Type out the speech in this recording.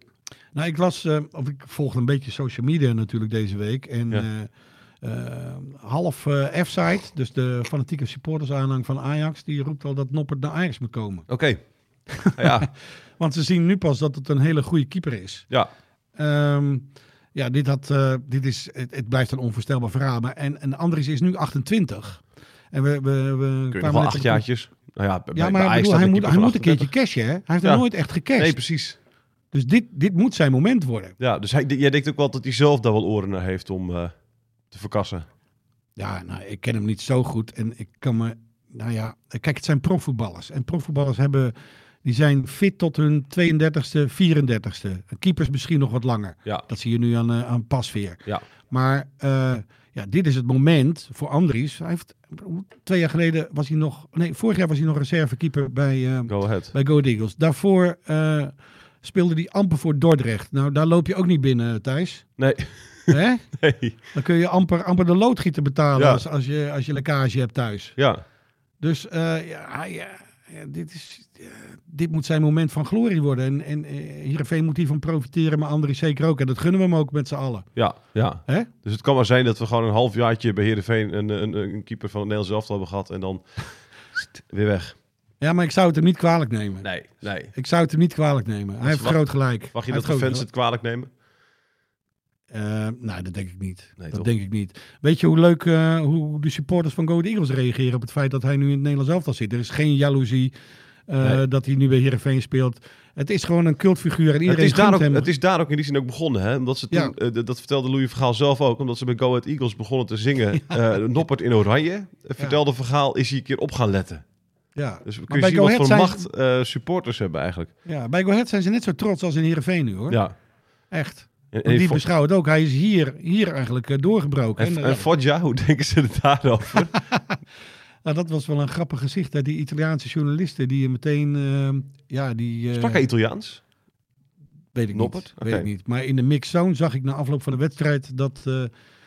Nou, ik las, eh, of ik volgde een beetje social media natuurlijk deze week. En Ja. eh, eh, half eh, F-site, dus de fanatieke supportersaanhang van Ajax, die roept al dat Noppert naar Ajax moet komen. Oké. ja, Want ze zien nu pas dat het een hele goede keeper is. ja. Ehm, ja, dit, had, eh, dit is, het, het blijft een onvoorstelbaar verhaal. Maar en, en Andries is nu 28. En we, we, we Kun je nog kwamen wel net acht op- jaartjes? Nou ja, bij- Ja, bij maar ik Ajax bedoel, staat hij, moet, keeper hij van moet een keertje cashen, hè? Hij heeft Ja. nog nooit echt 38. gecashed. Nee, precies. dus dit, dit moet zijn moment worden. Ja, dus hij, jij denkt ook wel dat hij zelf daar wel oren naar heeft om eh, te verkassen. Ja, nou, ik ken hem niet zo goed. En ik kan me. Nou ja, kijk, het zijn profvoetballers. En profvoetballers hebben. Die zijn fit tot hun 32e, 34e. Keepers misschien nog wat langer. Ja. Dat zie je nu aan, eh, aan Pasveer. Ja. Maar eh, Ja, dit is het moment voor Andries. Hij heeft, twee jaar geleden was hij nog... Nee, vorig jaar was hij nog reservekeeper bij, eh, Go ahead. bij Go Ahead Eagles. Daarvoor eh, speelde hij amper voor Dordrecht. Nou, daar loop je ook niet binnen, eh, Thijs. Nee, Hè? nee. Dan kun je amper, amper de loodgieter betalen Ja. als, als, je, als je lekkage hebt thuis. Ja, Dus eh, ja, ja, ja, dit, is, eh, dit moet zijn moment van glorie worden. En, en eh, Heerenveen moet hiervan profiteren, maar Andries zeker ook. En dat gunnen we hem ook met z'n allen. ja, ja. Hè? Dus het kan maar zijn dat we gewoon een halfjaartje bij Heerenveen een, een, een keeper van het Nederlands elftal hebben gehad en dan weer weg. Ja, maar ik zou het hem niet kwalijk nemen. Nee, nee. Ik zou het hem niet kwalijk nemen. Hij heeft mag- groot gelijk. Mag je dat Hij heeft de groot fans het kwalijk nemen? Eh, nou, dat denk ik niet. Nee, dat toch? denk ik niet. Weet je hoe leuk eh, hoe de supporters van Go Ahead Eagles reageren op het feit dat hij nu in het Nederlands elftal zit? Er is geen jaloezie eh, Nee. dat hij nu bij Heerenveen speelt. Het is gewoon een cultfiguur en Het iedereen is, daar gunt ook, hem. het is daar ook in die zin ook begonnen. Hè? Omdat ze toen, Ja. eh, d- dat vertelde Louis Vergaal zelf ook. Omdat ze bij Go Ahead Eagles begonnen te zingen. eh, Noppert in oranje. eh, Vertelde Vergaal, is hij een keer op gaan letten. ja. Dus we kunnen Maar bij zien wat Go voor Ahead zijn- macht eh, supporters hebben eigenlijk. ja, bij Go Ahead zijn ze net zo trots als in Heerenveen nu hoor. Ja. Echt. En, En en, die Fo- beschouwen het ook. Hij is hier, hier eigenlijk eh, doorgebroken. en, En, en eh, Foggia, hoe denken ze er daarover? nou, dat was wel een grappig gezicht. Hè? Die Italiaanse journalisten die je meteen... eh, ja, die, eh, Sprak hij Italiaans? Weet ik Noppert? niet. Weet Oké. ik niet. Maar in de mixzone zag ik na afloop van de wedstrijd dat eh,